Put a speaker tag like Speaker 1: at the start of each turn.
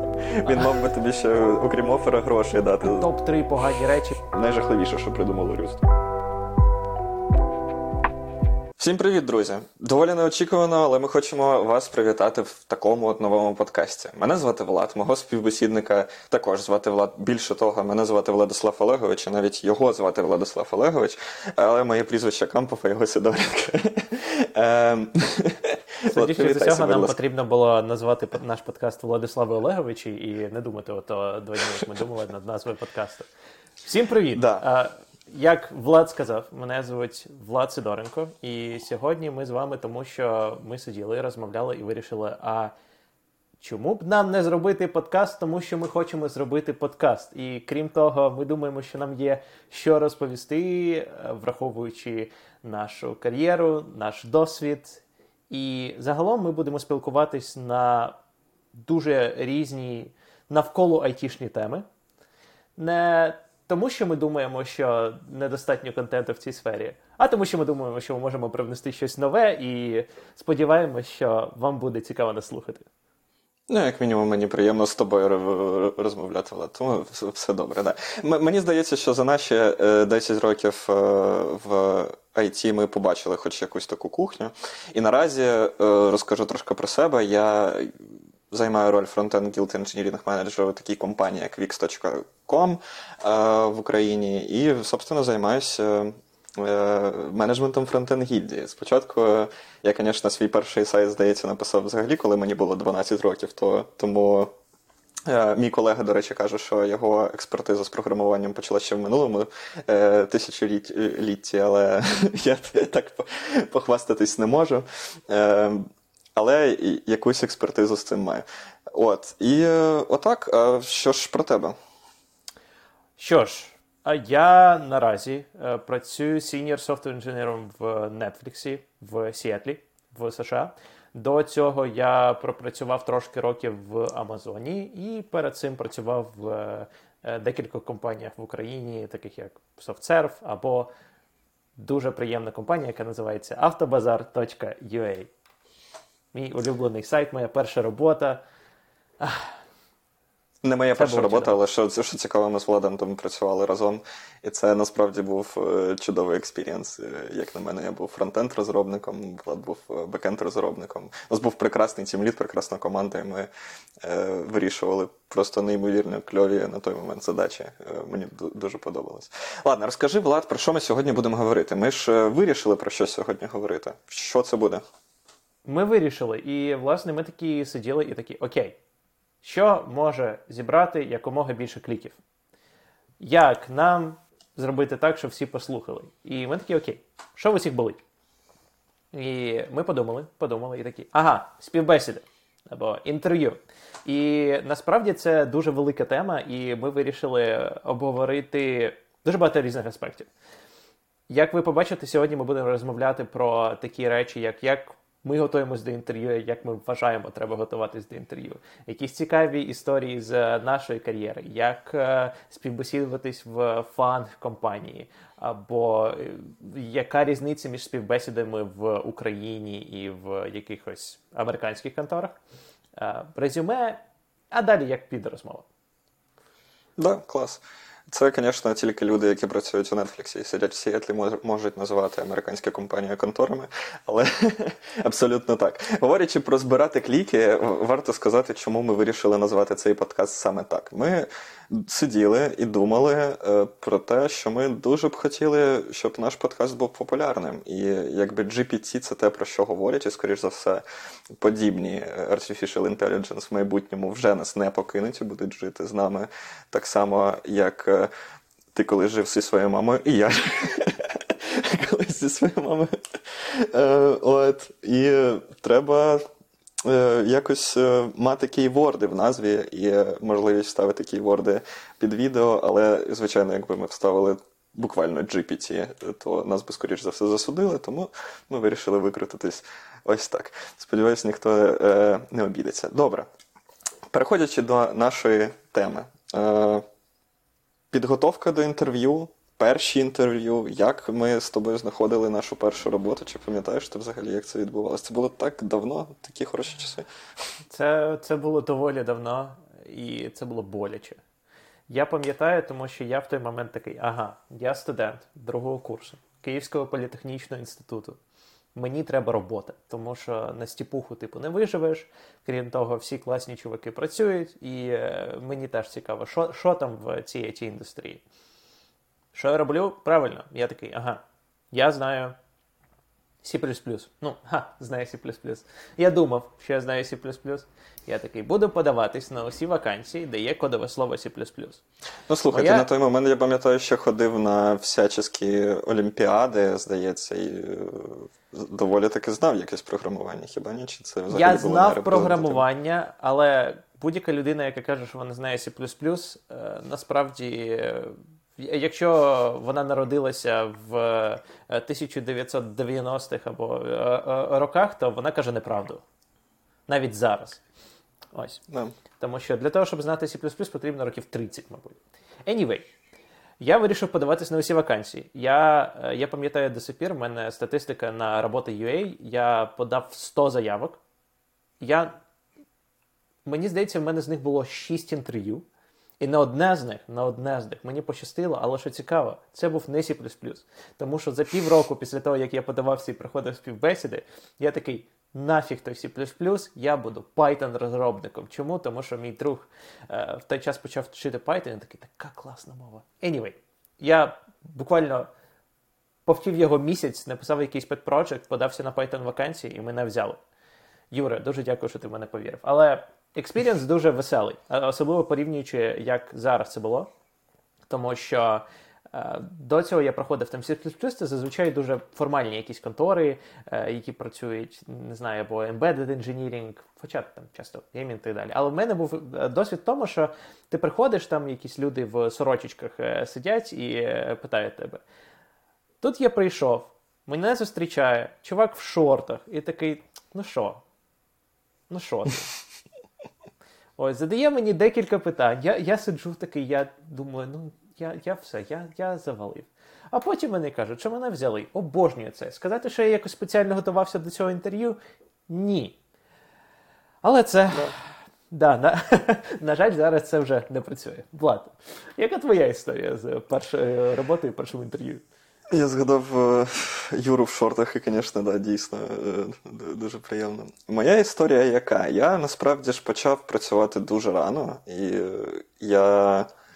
Speaker 1: Він мав би тобі ще, окрім офера, гроші дати.
Speaker 2: Топ-3 погані речі.
Speaker 1: Найжахливіше, що придумало людство. Всім привіт, друзі! Доволі неочікувано, але ми хочемо вас привітати в такому от новому подкасті. Мене звати Влад, мого співбесідника також звати Влад. Більше того, мене звати Владислав Олегович, і навіть його звати Владислав Олегович, але моє прізвище Кампов, а його Сидоренко. Ем,
Speaker 2: Судячи з цього, нам потрібно було назвати наш подкаст Владислави Олеговичі і не думати ото два дні, як ми думали над назвою подкасту. Всім привіт!
Speaker 1: Да.
Speaker 2: Як Влад сказав, мене звуть Влад Сидоренко, і сьогодні ми з вами, тому що ми сиділи, розмовляли і вирішили, а чому б нам не зробити подкаст, тому що ми хочемо зробити подкаст. І крім того, ми думаємо, що нам є що розповісти, враховуючи нашу кар'єру, наш досвід. І загалом ми будемо спілкуватись на дуже різні навколо айтішні теми. Не тому, що ми думаємо, що недостатньо контенту в цій сфері, а тому, що ми думаємо, що ми можемо привнести щось нове, і сподіваємося, що вам буде цікаво нас слухати.
Speaker 1: Ну, як мінімум, мені приємно з тобою розмовляти, Влад, тому все добре. Да. Мені здається, що за наші 10 е, років е, в IT ми побачили хоч якусь таку кухню. І наразі е, розкажу трошки про себе. Я займаю роль фронтенд Guild Engineering менеджера в такій компанії, як Wix.com в Україні, і, собственно, займаюся. Менеджментом фронтенд гільдії. Спочатку я, звісно, свій перший сайт, здається, написав взагалі, коли мені було 12 років, то тому Е, мій колега, до речі, каже, що його експертиза з програмуванням почала ще в минулому е, тисячолітті, але я так похвастатись не можу. Е, але якусь експертизу з цим маю. От. І отак, що ж про тебе?
Speaker 2: Що ж, я наразі працюю senior software інженером в Netflix в Сіетлі в США. До цього я пропрацював трошки років в Амазоні і перед цим працював в е, декількох компаніях в Україні, таких як SoftServe або дуже приємна компанія, яка називається автобазар.ua. Мій улюблений сайт, моя перша робота.
Speaker 1: Не моя перша робота, але що що цікаво, ми з Владом там працювали разом. І це насправді був е, чудовий експірієнс. Е, як на мене, я був фронтенд-розробником, Влад був е, бекенд-розробником. У нас був прекрасний тімліт, прекрасна команда, і ми е, вирішували просто неймовірно кльові на той момент задачі. Е, мені дуже подобалось. Ладно, розкажи, Влад, про що ми сьогодні будемо говорити? Ми ж вирішили про що сьогодні говорити. Що це буде?
Speaker 2: Ми вирішили, і, власне, ми такі сиділи і такі, окей що може зібрати якомога більше кліків. Як нам зробити так, щоб всі послухали? І ми такі, окей, що в усіх болить? І ми подумали, подумали і такі, ага, співбесіди або інтерв'ю. І насправді це дуже велика тема, і ми вирішили обговорити дуже багато різних аспектів. Як ви побачите, сьогодні ми будемо розмовляти про такі речі, як як ми готуємось до інтерв'ю, як ми вважаємо, треба готуватись до інтерв'ю. Якісь цікаві історії з нашої кар'єри, як е, співбесідуватись в фан компанії, або е, яка різниця між співбесідами в Україні і в якихось американських конторах, е, резюме, а далі як піде розмова.
Speaker 1: Да, клас. Це, звісно, тільки люди, які працюють у Netflix і сидять в Сіетлі, можуть називати американські компанії конторами, але абсолютно так. Говорячи про збирати кліки, варто сказати, чому ми вирішили назвати цей подкаст саме так. Ми сиділи і думали е, про те, що ми дуже б хотіли, щоб наш подкаст був популярним. І якби GPT це те, про що говорять, і, скоріш за все, подібні е, Artificial Intelligence в майбутньому вже нас не покинуть і будуть жити з нами так само, як е, ти коли жив зі своєю мамою, і я колись зі своєю мамою. От, І треба. Е, якось е, мати кейворди в назві і можливість ставити кейворди під відео, але, звичайно, якби ми вставили буквально GPT, то нас би, скоріш за все, засудили, тому ми вирішили викрутитись ось так. Сподіваюсь, ніхто е, не обідеться. Добре. Переходячи до нашої теми. Підготовка до інтерв'ю перші інтерв'ю, як ми з тобою знаходили нашу першу роботу. Чи пам'ятаєш ти взагалі, як це відбувалося? Це було так давно, такі хороші часи.
Speaker 2: Це, Це було доволі давно, і це було боляче. Я пам'ятаю, тому що я в той момент такий: ага, я студент другого курсу Київського політехнічного інституту. Мені треба робота, тому що на стіпуху типу не виживеш. Крім того, всі класні чуваки працюють, і е, мені теж цікаво, що що там в цій it індустрії. Що я роблю? Правильно, я такий, ага, я знаю C. Ну, ха, знаю C. Я думав, що я знаю C. Я такий буду подаватись на усі вакансії, де є кодове слово C.
Speaker 1: Ну, слухайте, Моя... на той момент я пам'ятаю, що ходив на всячески олімпіади, здається, і е, доволі таки знав якесь програмування. Хіба ні? Чи це взагалі
Speaker 2: Я знав програмування, але будь-яка людина, яка каже, що вона знає C++, е, насправді Якщо вона народилася в 1990-х е, або е, е, роках, то вона каже неправду. Навіть зараз. Ось. Yeah. Тому що для того, щоб знати C потрібно років 30, мабуть. Anyway, я вирішив подаватися на усі вакансії. Я я пам'ятаю до сих пір, в мене статистика на роботи UA, я подав 100 заявок. Я, Мені здається, в мене з них було 6 інтерв'ю. І на одне з них, на одне з них мені пощастило, але що цікаво, це був не C++. Тому що за півроку після того, як я подавався і приходив співбесіди, я такий. Нафіг той C++, я буду Python-розробником. Чому? Тому що мій друг е, в той час почав вчити Python, і такий, така класна мова. Anyway, я буквально повтів його місяць, написав якийсь project, подався на Python вакансії, і мене взяли. Юре, дуже дякую, що ти в мене повірив. Але Експірієнс дуже веселий, особливо порівнюючи, як зараз це було. Тому що е, до цього я проходив там C++, це зазвичай дуже формальні якісь контори, е, які працюють, не знаю, або embedded engineering, хоча там часто геймінг і так далі. Але в мене був е, досвід в тому, що ти приходиш, там якісь люди в сорочечках сидять і питають тебе. Тут я прийшов, мене зустрічає чувак в шортах, і такий: ну що? Ну що? Ось, задає мені декілька питань. Я я сиджу такий, я думаю, ну я я все, я я завалив. А потім вони кажуть, що мене взяли. Обожнюю це. Сказати, що я якось спеціально готувався до цього інтерв'ю? Ні. Але це. Да, на, на жаль, зараз це вже не працює. Влад, яка твоя історія з першої роботи і першим інтерв'ю?
Speaker 1: Я згадав е, Юру в шортах, і, звісно, да, дійсно е, дуже приємно. Моя історія яка? Я насправді ж почав працювати дуже рано, і е, я.